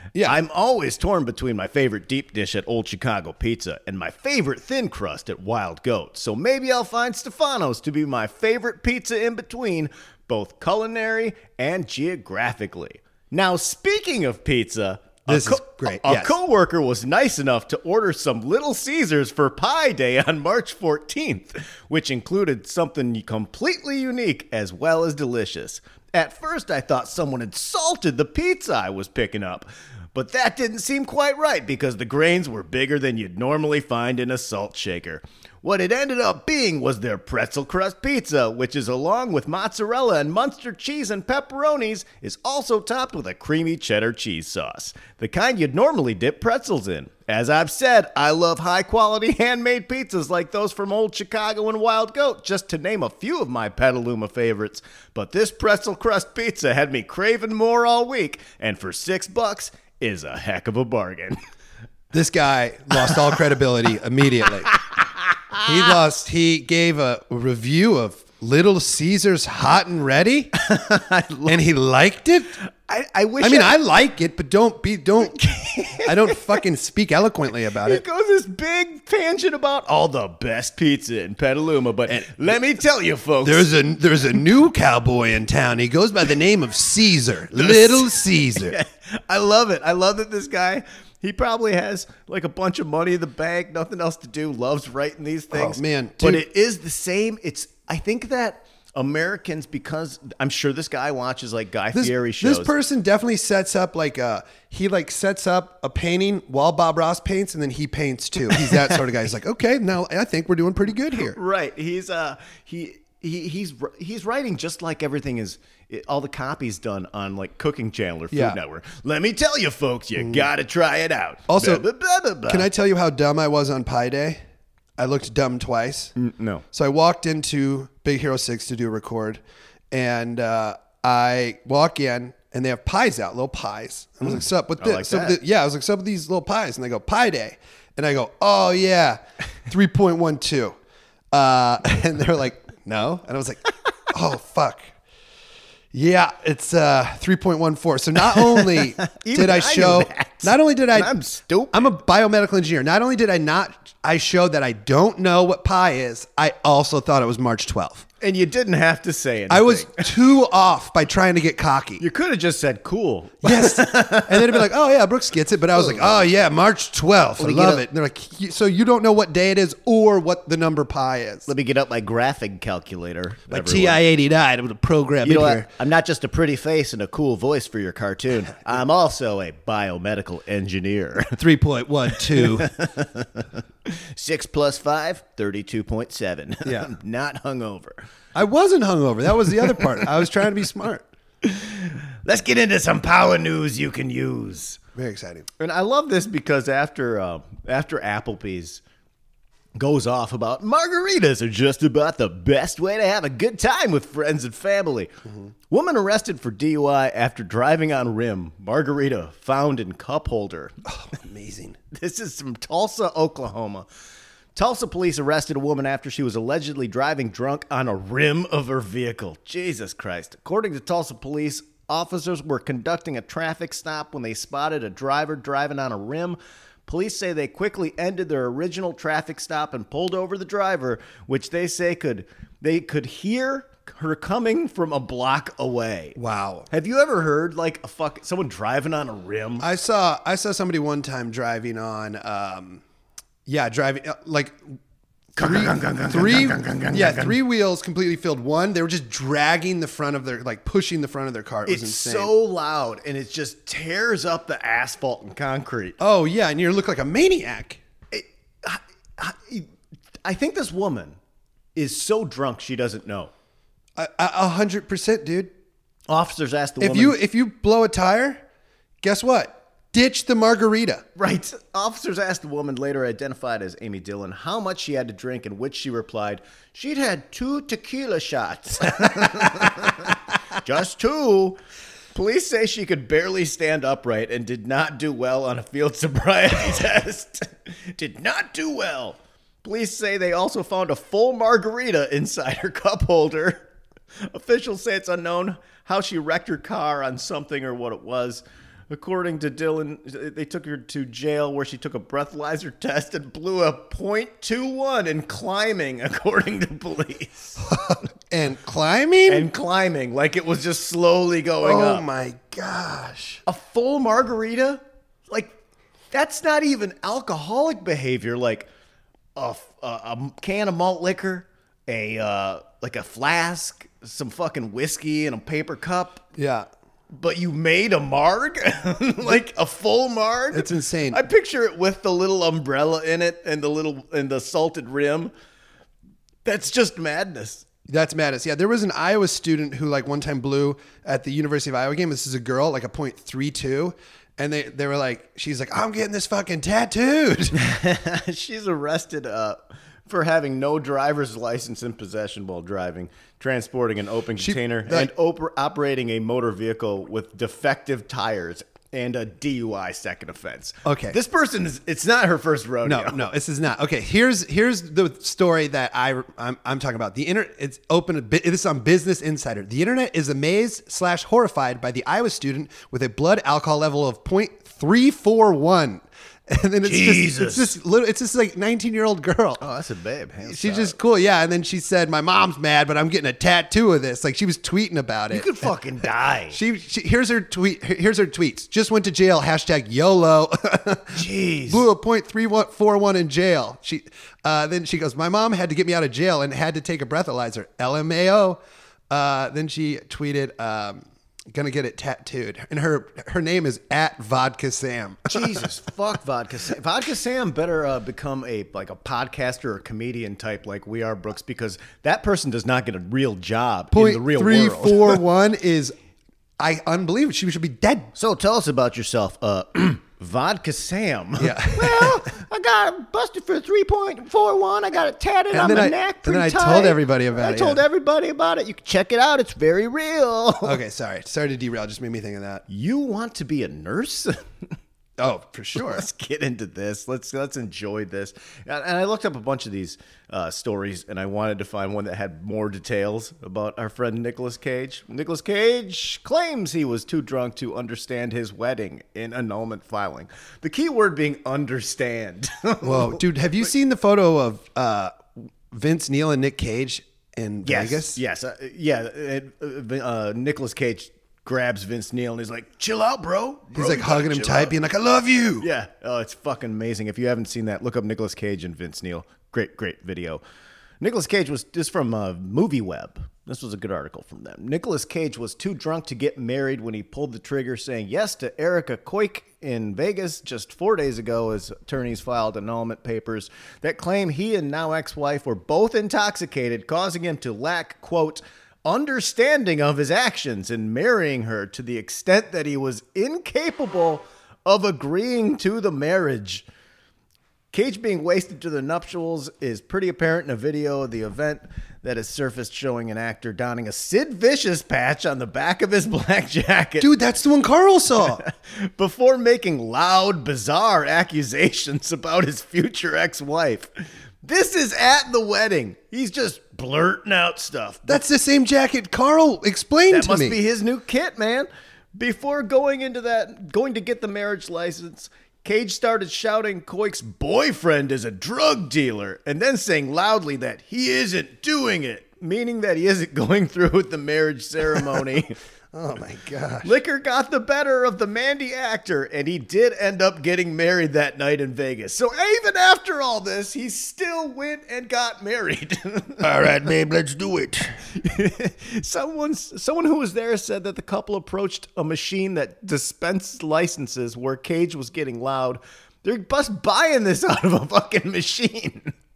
Yeah. I'm always torn between my favorite deep dish at Old Chicago Pizza and my favorite thin crust at Wild Goat. So maybe I'll find Stefano's to be my favorite pizza in between, both culinary and geographically. Now, speaking of pizza, a This is great, A, a yes. coworker was nice enough to order some Little Caesars for Pie Day on March 14th, which included something completely unique as well as delicious. At first, I thought someone had salted the pizza I was picking up, but that didn't seem quite right because the grains were bigger than you'd normally find in a salt shaker. What it ended up being was their pretzel crust pizza, which is along with mozzarella and Munster cheese and pepperonis, is also topped with a creamy cheddar cheese sauce, the kind you'd normally dip pretzels in. As I've said, I love high quality handmade pizzas like those from Old Chicago and Wild Goat, just to name a few of my Petaluma favorites. But this pretzel crust pizza had me craving more all week, and for six bucks is a heck of a bargain. This guy lost all credibility immediately. He lost. He gave a review of Little Caesars Hot and Ready, and he liked it. I, I wish I mean, I like it, but don't be don't. I don't fucking speak eloquently about He it. goes this big tangent about all the best pizza in Petaluma, but let me tell you, folks, There's a there's a new cowboy in town. He goes by the name of Caesar, Little Caesar. I love it. I love that this guy. He probably has like a bunch of money in the bank, nothing else to do, loves writing these things. Oh, man, but dude. it is the same. It's I think that Americans because I'm sure this guy watches like Guy This, Fieri this shows. person definitely sets up like a he like sets up a painting while Bob Ross paints, and then he paints too. He's that sort of guy. He's like, okay, now I think we're doing pretty good here. right. He's uh he. He, he's wr- he's writing just like everything is it, all the copies done on like Cooking Channel or Food Yeah. Mm. Network. Let me tell you, folks, you gotta try it out. Also, Blah, blah, blah, blah, Can blah. I tell you how dumb I was on Pi Day? I looked dumb twice. no. So I walked into Big Hero 6 to do a record, and uh, I walk in, and they have pies out, little pies. I was like, sup with this? Hmm. like Sup that. with thi-" Yeah, I was like, sup with these little pies? And they go, Pie Day. And I go, oh, yeah, 3.12. Uh, and they're like, no. And I was like, oh, fuck. Yeah, it's uh, 3.14. So not only Even did I I knew show, that. not only did I, I'm stupid. I'm a biomedical engineer. Not only did I not, I showed that I don't know what pi is. I also thought it was March 12th. and you didn't have to say anything. I was too off by trying to get cocky. You could have just said cool. yes, and then it'd be like, oh yeah, Brooks gets it. But I was like, oh yeah, March 12th. I me get love a- it. And they're like, "You- so you don't know what day it is or what the number pi is. Let me get up my graphic calculator. My TI-89, I'm gonna program You in know here. what? I'm not just a pretty face and a cool voice for your cartoon. I'm also a biomedical engineer. 3.12. Six plus five, 32.7. Yeah. I'm not hungover. I wasn't hungover. That was the other part. I was trying to be smart. Let's get into some power news you can use. Very exciting. And I love this because after uh, after Applebee's goes off about margaritas are just about the best way to have a good time with friends and family. Woman arrested for DUI after driving on rim. Margarita found in cup holder. Amazing. This is from Tulsa, Oklahoma. Tulsa police arrested a woman after she was allegedly driving drunk on a rim of her vehicle. Jesus Christ. According to Tulsa police, Officers were conducting a traffic stop when they spotted a driver driving on a rim. Police say they quickly ended their original traffic stop and pulled over the driver, which they say could they could hear her coming from a block away. Wow. Have you ever heard like a fuck someone driving on a rim? I saw I saw somebody one time driving on, um, yeah, driving uh, like three, three yeah, three wheels completely filled. One, they were just dragging the front of their, like pushing the front of their car. It was it's insane. so loud and it just tears up the asphalt and concrete. oh yeah, and you look like a maniac. It- I, I- I think this woman is so drunk she doesn't know. A- A a hundred percent, dude. Officers asked the If woman. you if you blow a tire, guess what? Ditch the margarita. right. Officers asked the woman, later identified as Amy Dillon, how much she had to drink, and which she replied, she'd had two tequila shots. Just two. Police say she could barely stand upright and did not do well on a field sobriety test. did not do well. Police say they also found a full margarita inside her cup holder. Officials say it's unknown how she wrecked her car on something or what it was. According to Dylan, they took her to jail where she took a breathalyzer test and blew a .21 in climbing, according to police. And climbing. And climbing, like it was just slowly going oh up. my gosh. a full margarita like that's not even alcoholic behavior like a, f- a- a can of malt liquor a uh, like a flask some fucking whiskey and a paper cup Yeah. but you made a marg like a full marg It's insane. i picture it with the little umbrella in it and the little and the salted rim that's just madness That's madness. Yeah, there was an Iowa student who like one time blew at the University of Iowa game. This is a girl, like a point three two, and they they were like, she's like, I'm getting this fucking tattooed. She's arrested uh, for having no driver's license in possession while driving, transporting an open container, like- and op- operating a motor vehicle with defective tires and a DUI second offense. Okay. this person is—it's not her first rodeo. no, no, this is not okay. Here's here's the story that I I'm, I'm talking about. The internet it's open. a bit- This is on Business Insider. The internet is amazed slash horrified by the Iowa student with a blood alcohol level of point three four one. And then it's Jesus. just it's just little it's just like nineteen year old girl. oh, that's a babe. hands She's up. just cool, yeah. And then she said, "My mom's mad, but I'm getting a tattoo of this." Like she was tweeting about it. you could fucking die. she, she here's her tweet. Here's her tweets. Just went to jail. Hashtag YOLO. Jeez. Blew a point three one four one in jail. She uh, then she goes, "My mom had to get me out of jail and had to take a breathalyzer." LMAO. Uh, then she tweeted, um, "Gonna get it tattooed." And her her name is at Vodka Sam. Jesus, fuck vodka. Sam. Vodka Sam better uh, become a like a podcaster or comedian type like we are, Brooks, because that person does not get a real job in the Point real three world. four one is. I unbelievable. She should be dead. So tell us about yourself, uh, Vodka Sam. Yeah. well, I got busted for three point four one. I got it tatted And on then my I- neck. and then pretty I tight. told everybody about I it, told yeah. Uh, everybody about it. You can check it out. It's very real. Okay, sorry. Sorry to derail. Just made me think of that. You want to be a nurse? Oh, for sure. let's get into this. Let's let's enjoy this. And, and I looked up a bunch of these uh, stories, and I wanted to find one that had more details about our friend Nicolas Cage. Nicolas Cage claims he was too drunk to understand his wedding in annulment filing. The key word being understand. Whoa, dude, have you seen the photo of uh, Vince Neil and Nick Cage in Vegas? Yes. Uh, yeah. it- Uh, uh, Nicolas Cage grabs Vince Neal and he's like, "Chill out, bro." Bro, He's like you gotta hugging him chill tight, out." being like, "I love you." Yeah. Oh, it's fucking amazing. If you haven't seen that, look up Nicolas Cage and Vince Neil. Great, great video. Nicolas Cage was this is from uh, Movie Web. This was a good article from them. Nicolas Cage was too drunk to get married when he pulled the trigger, saying yes to Erica Koik in Vegas just four days ago as attorneys filed annulment papers that claim he and now ex-wife were both intoxicated, causing him to lack quote understanding of his actions in marrying her to the extent that he was incapable of agreeing to the marriage. Cage being wasted to the nuptials is pretty apparent in a video of the event that has surfaced showing an actor donning a Sid Vicious patch on the back of his black jacket Dude, that's the one Carl saw. before making loud, bizarre accusations about his future ex wife. This is at the wedding. He's just blurting out stuff. That's the same jacket Carl explained That to must me. be his new kit, man. Before going into that, going to get the marriage license, Cage started shouting Coik's boyfriend is a drug dealer and then saying loudly that he isn't doing it, meaning that he isn't going through with the marriage ceremony. oh my gosh. Liquor got the better of the Mandy actor, and he did end up getting married that night in Vegas. So even after all this, he still went and got married. All right, babe, let's do it. Someone, someone who was there said that the couple approached a machine that dispensed licenses where Cage was getting loud. They're just buying this out of a fucking machine.